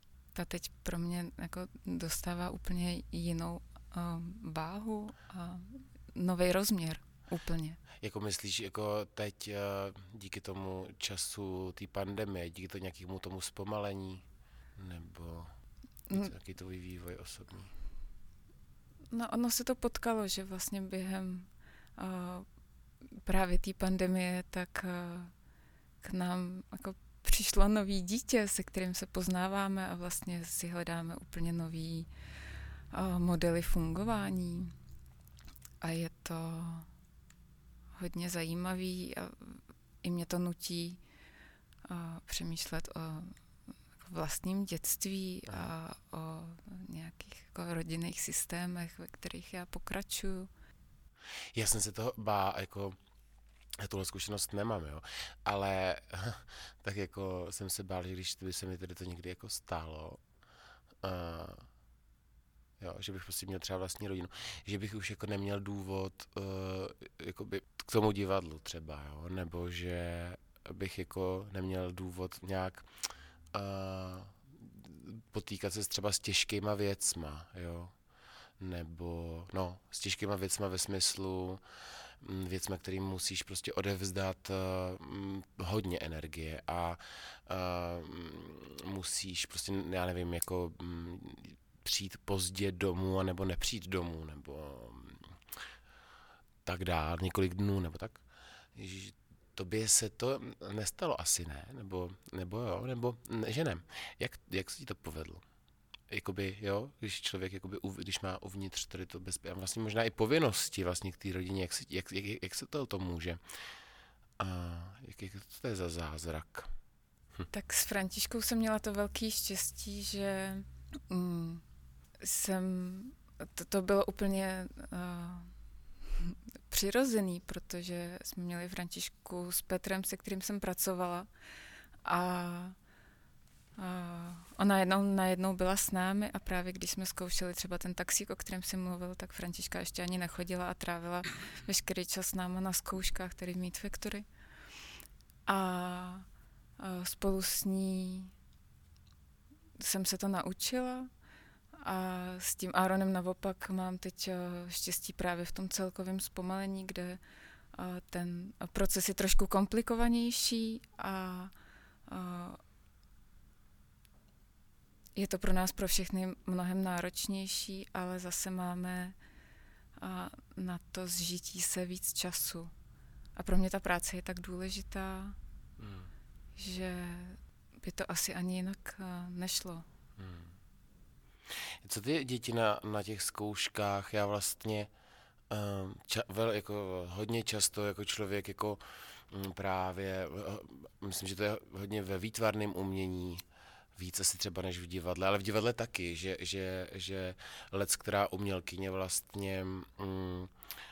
Ta teď pro mě jako dostává úplně jinou uh, váhu a nový rozměr úplně. Jako myslíš, jako teď uh, díky tomu času té pandemie, díky to nějakému tomu zpomalení, nebo mm. jaký tvůj vývoj osobní? No ono se to potkalo, že vlastně během uh, právě té pandemie, tak uh, k nám jako přišlo nový dítě, se kterým se poznáváme a vlastně si hledáme úplně nový uh, modely fungování. A je to hodně zajímavý a i mě to nutí uh, přemýšlet o vlastním dětství a o nějakých jako rodinných systémech, ve kterých já pokračuju. Já jsem se toho bá, jako já tuhle zkušenost nemám, jo, ale tak jako jsem se bál, že když by se mi tedy to někdy jako stálo, uh, jo, že bych prostě měl třeba vlastní rodinu, že bych už jako neměl důvod uh, k tomu divadlu třeba, jo, nebo že bych jako neměl důvod nějak uh, potýkat se třeba s těžkýma věcma, jo, nebo no, s těžkýma věcma ve smyslu mm, věcma, kterým musíš prostě odevzdat uh, hodně energie a uh, musíš prostě, já nevím, jako um, přijít pozdě domů, nebo nepřijít domů, nebo tak dál, několik dnů, nebo tak. Ježiš, tobě se to nestalo asi, ne? Nebo, nebo jo, nebo ne, že ne. Jak, jak se ti to povedlo? Jakoby, jo, když člověk, jakoby, když má uvnitř tady to bezpečí, vlastně možná i povinnosti vlastně k té rodině, jak, se, jak, jak, jak se to, to může? A jak, jak to je za zázrak? Hm. Tak s Františkou jsem měla to velké štěstí, že mm, jsem, to, to bylo úplně uh, přirozený, protože jsme měli Františku s Petrem, se kterým jsem pracovala a Uh, ona jednou najednou byla s námi a právě když jsme zkoušeli třeba ten taxík, o kterém jsem mluvil, tak Františka ještě ani nechodila a trávila veškerý čas s náma na zkouškách, tady v Meet Factory. A uh, spolu s ní jsem se to naučila a s tím Aaronem naopak mám teď eh, štěstí právě v tom celkovém zpomalení, kde eh, ten proces je trošku komplikovanější a eh, je to pro nás pro všechny mnohem náročnější, ale zase máme na to zžití se víc času. A pro mě ta práce je tak důležitá, hmm. že by to asi ani jinak nešlo. Hmm. Co ty děti na, na těch zkouškách, já vlastně um, ča, vel, jako hodně často jako člověk jako um, právě, uh, myslím, že to je hodně ve výtvarném umění, víc asi třeba než v divadle, ale v divadle taky, že, že, že lec, která umělkyně vlastně um,